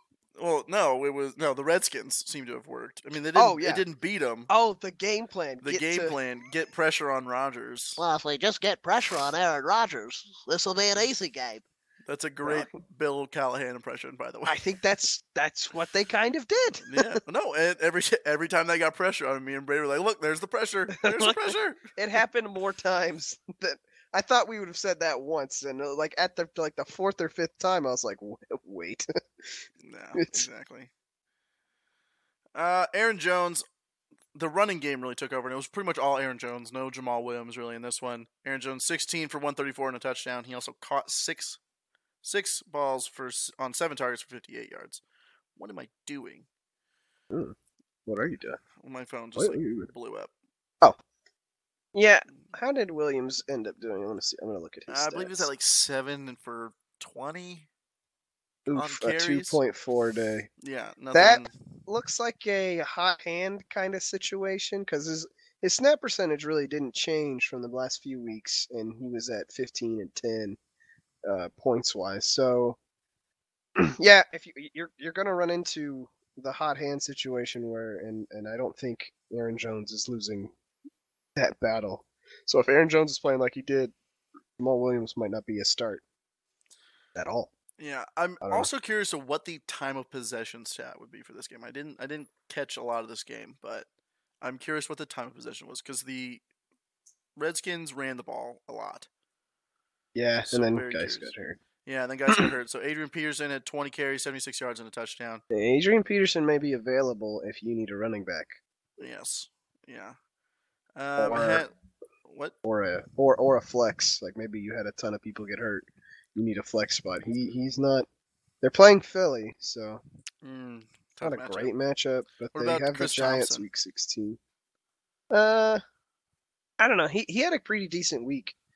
well, no, it was no. The Redskins seemed to have worked. I mean, they didn't. Oh, yeah. It didn't beat them. Oh, the game plan. The game plan get pressure on Rodgers. Well, if we just get pressure on Aaron Rodgers, this will be an easy game. That's a great Bill Callahan impression, by the way. I think that's that's what they kind of did. yeah, no. And every every time they got pressure on me and Brady were like, "Look, there's the pressure. There's the pressure." It happened more times than I thought we would have said that once, and uh, like at the like the fourth or fifth time, I was like, "Wa- wait. No, It's- exactly. Uh, Aaron Jones, the running game really took over, and it was pretty much all Aaron Jones. No Jamal Williams really in this one. Aaron Jones, sixteen for one thirty-four and a touchdown. He also caught six, six balls for s- on seven targets for fifty-eight yards. What am I doing? Oh, What are you doing? My phone just like blew up. Yeah. How did Williams end up doing? I want to see. I'm gonna look at his. Uh, Mm. I believe it's stats. at like seven and for twenty. Oof, on a carries. 2.4 day. Yeah, nothing. That- Looks like a hot hand kind of situation because his his snap percentage really didn't change from the last few weeks, and he was at 15 and 10 uh, points wise. So yeah, if you you're you're gonna run into the hot hand situation where and and I don't think Aaron Jones is losing that battle. So if Aaron Jones is playing like he did, Jamal Williams might not be a start at all. Yeah, I'm I don't know. also curious of what the time of possession stat would be for this game. I didn't I didn't catch a lot of this game, but I'm curious what the time of possession was because the Redskins ran the ball a lot. Yeah, So and then very curious. guys got hurt. Yeah, and then guys got hurt. So Adrian Peterson had 20 carries, 76 yards, and a touchdown. Adrian Peterson may be available if you need a running back Yes, yeah. Um, Or- had- what? or a or or a flex. Like maybe you had a ton of people get hurt, you need a flex spot. He he's not. They're playing Philly, so Mm, tough not a matchup. great matchup. But What they about have Chris the Giants Thompson? week sixteen. Uh, I don't know. He he had a pretty decent week,